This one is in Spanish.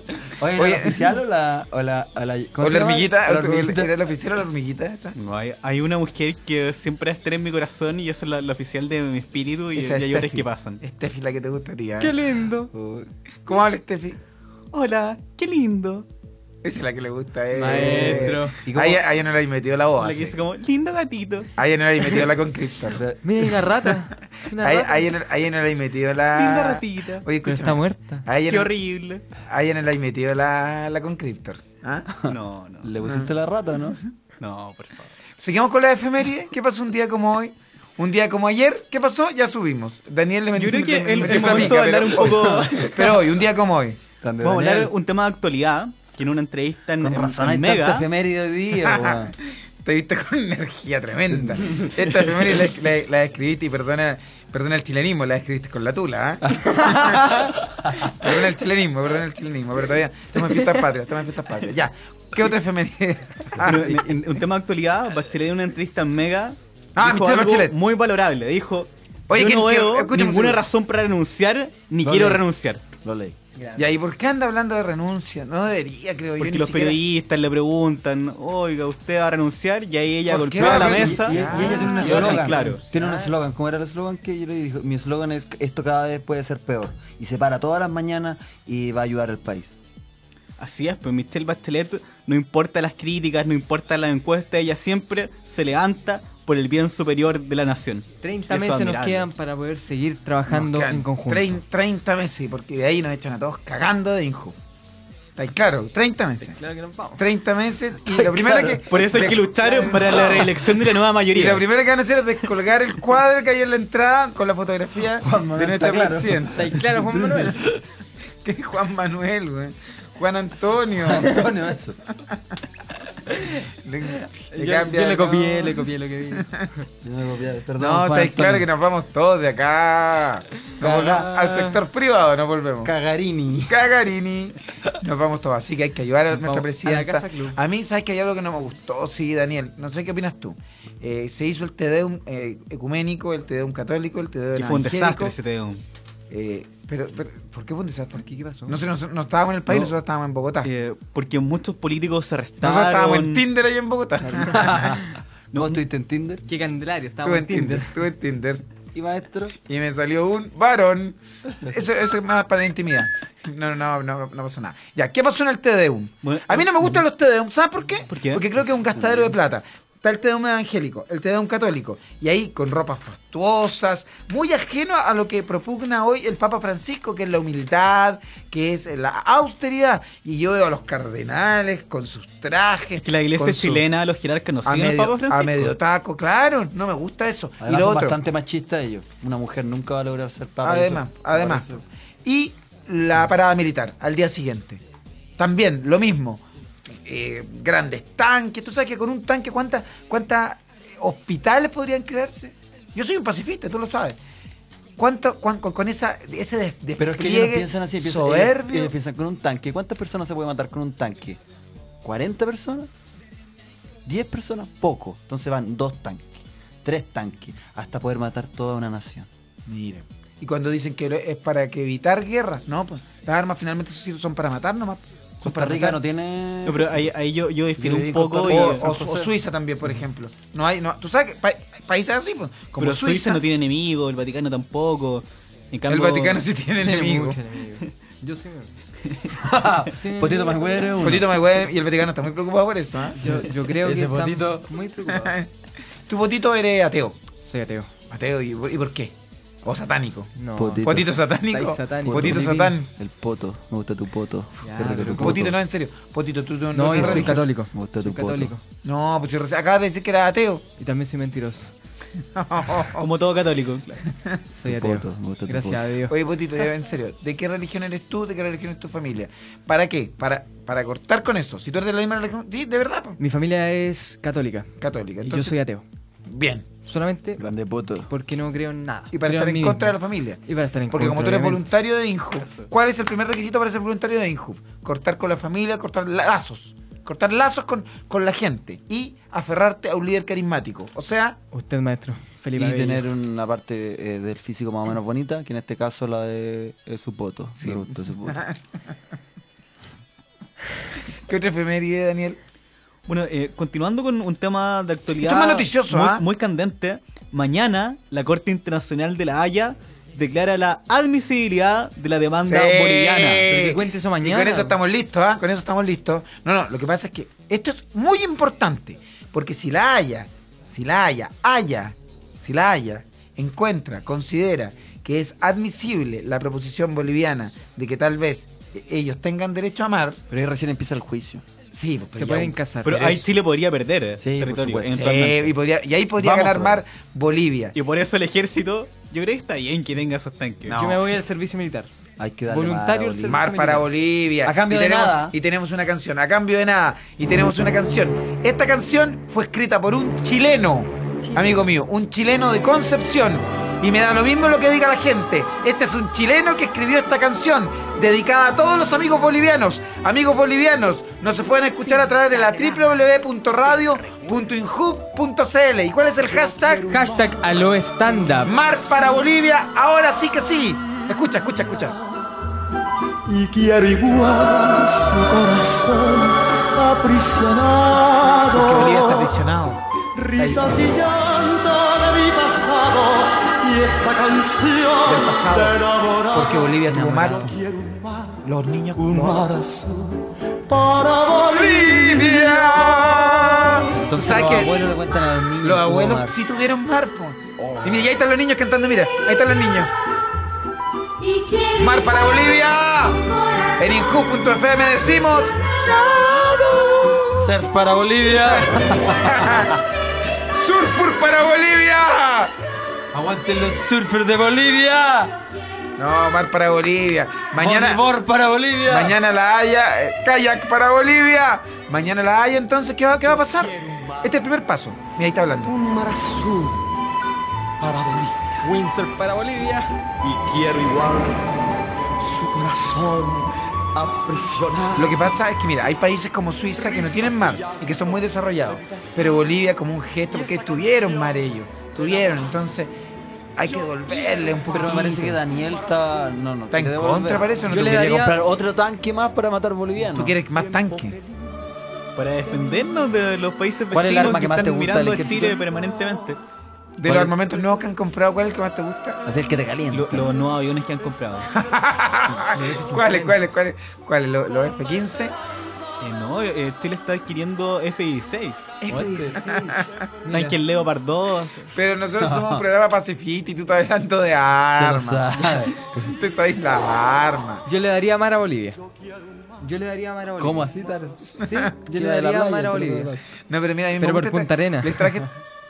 Oye, ¿era Oye. la oficial o la... O la, o la, O ¿cómo se la llama? hormiguita. O la o sea, hormiguita. ¿Era la oficial o la hormiguita esa? No, hay, hay una mujer que siempre va a estar en mi corazón y esa es la, la oficial de mi espíritu y, Esa ya es hay horas Steffi. que pasan. Steffi, la que te gusta, tía. Qué lindo. ¿Cómo habla Steffi? Hola, qué lindo. Esa es la que le gusta a él. Maestro. ¿Y cómo- A ella, a ella no le habéis metido la voz. La que así. dice como, lindo gatito. A ella no le habéis metido la conquista. Mira, hay una rata. Una Ahí, rata. ahí, no- ahí no le hay metido la. Linda ratita. Oye, Pero escúchame. está muerta. Ahí no- Qué horrible. Ahí no le hay metido la, la Concriptor. ¿Ah? No, no. Le pusiste la rata, ¿no? No, por favor. Seguimos con la efeméride. ¿Qué pasó un día como hoy? Un día como ayer, ¿qué pasó? Ya subimos. Daniel le metió creo que le el- metió el la momento pica, de hablar pero un poco- hoy- pero hoy, un día como hoy. Vamos a hablar un tema de actualidad que en una entrevista en, Con en- razón en hay Mega. tanto efeméride hoy día, weón. Te viste con una energía tremenda. Esta efeméride la, la- la escribiste, y perdona, perdona el chilenismo, la escribiste con la tula, ¿ah? perdona el chilenismo, perdona el chilenismo, pero todavía estamos en fiestas patrias, estamos en fiestas patrias. Ya, ¿qué otra efeméride? Pero en- Ah, en- un tema de actualidad, Bachelet dio una entrevista en Mega. Ah, dijo Michelle algo Bachelet. Muy valorable. Dijo: Oye, Oye, que- Yo no que- veo escúchame un ninguna segundo. razón para renunciar, ni Lo quiero leí. renunciar. Lo leí. Ya, ¿y por qué anda hablando de renuncia? No debería, creo yo. Porque ni los siquiera- periodistas le preguntan, oiga, usted va a renunciar, y ahí ella ¿Por qué golpea va a la renunciar? mesa. Y- y ella tiene un una eslogan. Claro. Tiene Ah. un eslogan. ¿Cómo era el eslogan que yo le dije? Mi eslogan es esto cada vez puede ser peor. Y se para todas las mañanas y va a ayudar al país. Así es, pues Michelle Bachelet, no importa las críticas, no importa las encuestas, ella siempre se levanta por el bien superior de la nación. 30 Eso es meses nos admirable. quedan para poder seguir Nos trabajando quedan en conjunto. trein- 30 meses, porque de ahí nos echan a todos cagando de Inju. Está ahí claro, 30 meses. Claro que nos vamos. 30 meses y lo primero que. Por eso hay que luchar para la reelección de la nueva Y mayoría. lo primero que van a hacer es descolgar el cuadro que hay en la entrada con la fotografía de Manuel, nuestra está claro. presidenta. Está claro, Juan Manuel. Que es Juan Manuel, güey. Juan Antonio. Antonio, eso. Le, le Yo, cambia yo le el copié, nombre. le copié lo que vi. Yo me copié, perdón, No, Juan está ahí claro Antonio. que nos vamos todos de acá. Nos volvemos al sector privado nos volvemos. Cagarini. Cagarini. Nos vamos todos, así que hay que ayudar a nuestra vamos a la presidenta. Casa Club. A mí, ¿sabes que hay algo que no me gustó? Sí, Daniel, no sé qué opinas tú. Eh, se hizo el Tedeum eh, ecuménico, el Tedeum católico, el Tedeum Que fue un evangélico. desastre ese teón. Eh, pero, pero, ¿por qué fue un desastre? ¿Qué, pasó? No sé, no, no estábamos en el país, No. nosotros estábamos en Bogotá. Eh, porque muchos políticos se arrestaron. Nosotros estábamos en Tinder ahí en Bogotá. ¿Vos estuviste en Tinder? Qué Tuve candelario, estábamos en Tinder. Tuve en Tinder. ¿Y maestro? Y me salió un varón. Eso, eso es más para la intimidad. No, no, no, no pasó nada. Ya, ¿qué pasó en el TDUM? A mí no me gustan los TDUM. ¿Sabes por qué? Porque creo que es un gastadero de plata. Está el TDUM evangélico, el TDUM católico. Y ahí con ropas fastuosas, muy ajeno a lo que propugna hoy el Papa Francisco, que es la humildad, que es la austeridad. Y yo veo a los cardenales con sus trajes. Que la iglesia con su- chilena, los jerarcas no a siguen al medio, Papa Francisco. a medio taco, claro, no me gusta eso. Además, y lo son otro, bastante machista ellos. Una mujer nunca va a lograr ser papa. Además, Eso- además. eso- Y la parada militar al día siguiente. También lo mismo. Eh, grandes tanques. Tú sabes que con un tanque, ¿cuántas cuánta hospitales podrían crearse? Yo soy un pacifista, tú lo sabes. ¿Cuánto, cuán- con, con esa, ese des- despliegue Pero es que ellos no piensan así. Piensan, ellos- soberbio? ellos piensan con un tanque. ¿Cuántas personas se puede matar con un tanque? ¿40 personas? ¿10 personas? Poco. Entonces van dos tanques, tres tanques, hasta poder matar toda una nación. Mire. Y cuando dicen que lo- es para que evitar guerras, no, pues las armas finalmente sí son para matar nomás. Son Costa para Rica matar. no tiene. No, pero ahí, ahí yo, yo difiero un poco. O, y- o- o Suiza también, por ejemplo. No hay, no, tú sabes que pa- países así, pues, como pero Suiza, Suiza no tiene enemigos, el Vaticano tampoco. En cambio- El Vaticano sí tiene enemigos. Yo soy. Potito Mayweather es uno. Potito Mayweather y el Vaticano está muy preocupado por eso. ¿ah? Yo, yo creo que están muy pues. preocupados. tu potito eres ateo. Soy ateo. Ateo, ¿y, por- y por qué? O satánico. No. Potito, pues. satánico. Estáis satánico. Potito satán. Ah, El poto. Me gusta tu poto. Ya, Qué rico pero tu poto. Potito, no, en serio. Potito, tú no. No, yo soy religios. católico. Me gusta Soy tu poto. católico. No, pues yo reci- acabas de decir que eras ateo. Y también soy mentiroso. Como todo católico. Soy Tu ateo. poto, me gusta tu Gracias poto. a Dios. Oye, Potito, ya, en serio, ¿de qué religión eres tú? ¿De qué religión es tu familia? ¿Para qué? Para, para cortar con eso. Si tú eres de la misma religión, sí, de verdad, pues. po. Mi familia es católica. católica. Y yo Entonces, soy ateo. bien. Solamente Grande poto. porque no creo en nada. Y para Creo estar en mí contra de la mismo. familia. Y para estar en Porque como contra, tú eres obviamente. voluntario de INJUF, ¿cuál es el primer requisito para ser voluntario de INJUF? Cortar con la familia, cortar la- lazos. Cortar lazos con, con la gente y aferrarte a un líder carismático. O sea, Usted, maestro. Felipe y Abello. tener una parte eh, del físico más o menos bonita, que en este caso la de eh, su poto. Me gusta su poto. ¿qué otra efeméride, Daniel? Bueno, eh, continuando con un tema de actualidad. Esto es más noticioso, muy, ¿ah? muy candente. Mañana, la Corte Internacional de La Haya declara la admisibilidad de la demanda Sí. boliviana. Pero que cuente eso Y mañana. con eso estamos listos, ¿ah? Con eso estamos listos. No, no, lo que pasa es que esto es muy importante. Porque si la haya, si la haya, haya, si la haya, encuentra, considera que es admisible la proposición boliviana de que tal vez eh, ellos tengan derecho a amar, Pero ahí recién empieza el juicio. sí, pues, pero Se ya pueden un- casar. Pero ahí Chile podría perder eh, Sí, por territorio. supuesto. Sí, eventualmente. y, podría- y ahí podría Vamos ganar a mar ver. Bolivia. Y por eso el ejército, yo creo que está bien que tenga esos tanques. No. Yo me voy al servicio militar. Hay que darle Voluntario más el a ser- Bolivia. Mar para Bolivia. A cambio y de tenemos, nada. Y tenemos una canción. A cambio de nada. Y tenemos una canción. Esta canción fue escrita por un chileno, amigo mío, un chileno de Concepción. Y me da lo mismo lo que diga la gente. Este es un chileno que escribió esta canción, dedicada a todos los amigos bolivianos. Amigos bolivianos, nos se pueden escuchar a través de la www.radio.inhub.cl. ¿Y cuál es el hashtag? Hashtag Alo Stand Up. Mar para Bolivia, ahora sí que sí. Escucha, escucha, escucha. y quiero igual su corazón Porque Bolivia está aprisionado. aprisionado. Risas y llanto de mi pasado y esta canción Del pasado. de enamorado. Porque Bolivia tuvo mar. Quiero un mar, Los niños un no. mar azul para Bolivia. Entonces ¿Sabes los qué? abuelos le cuentan a los niños. Los cómo abuelos amar. sí tuvieron mar, po. Y mira, y ahí están los niños cantando, mira. Ahí están los niños. Mar para Bolivia. En inju.fm decimos. Surf para Bolivia. Surfur para Bolivia. Aguanten los surfers de Bolivia. No, mar para Bolivia. Mañana. Bodyboard para Bolivia. Mañana la Haya, eh, kayak para Bolivia. Mañana la Haya, entonces, ¿qué va, qué va a pasar? Este es el primer paso. Mira, ahí está hablando. Un mar azul para Bolivia. Windsurf para Bolivia. Y quiero igual su corazón aprisionado. Lo que pasa es que, mira, hay países como Suiza que no tienen mar y que son muy desarrollados. Pero Bolivia, como un gesto, porque tuvieron mar ellos. Tuvieron, entonces hay que devolverle un poco. Pero me parece que Daniel está. No, no. Está en quiere contra, devolver. parece, ¿o no Yo te le quería daría comprar comprar otro tanque más para matar bolivianos. Tú quieres más tanque. Para defendernos de los países vecinos ¿Cuál es el arma que más están te gusta mirando del a Chile ejército? permanentemente. De los armamentos nuevos que han comprado, ¿cuál es el que más te gusta? Así el que te calienta. Lo- los nuevos aviones que han comprado. ¿Cuáles, cuáles, cuáles? ¿Cuáles? ¿Los los F-15? Eh, no, eh, Chile está adquiriendo F-16. F-16. Tanque el Leopard 2. Pero nosotros somos un programa pacifista y tú estás hablando de armas. Te sabes la arma. Yo le daría mar a Bolivia. Yo le daría mar a Bolivia. ¿Cómo así, Taro? Sí, yo Que le va de la daría playa, mar a pero de la Bolivia. playa. No, pero mira, a mí me Pero por gusta esta- Punta Arenas. Les traje.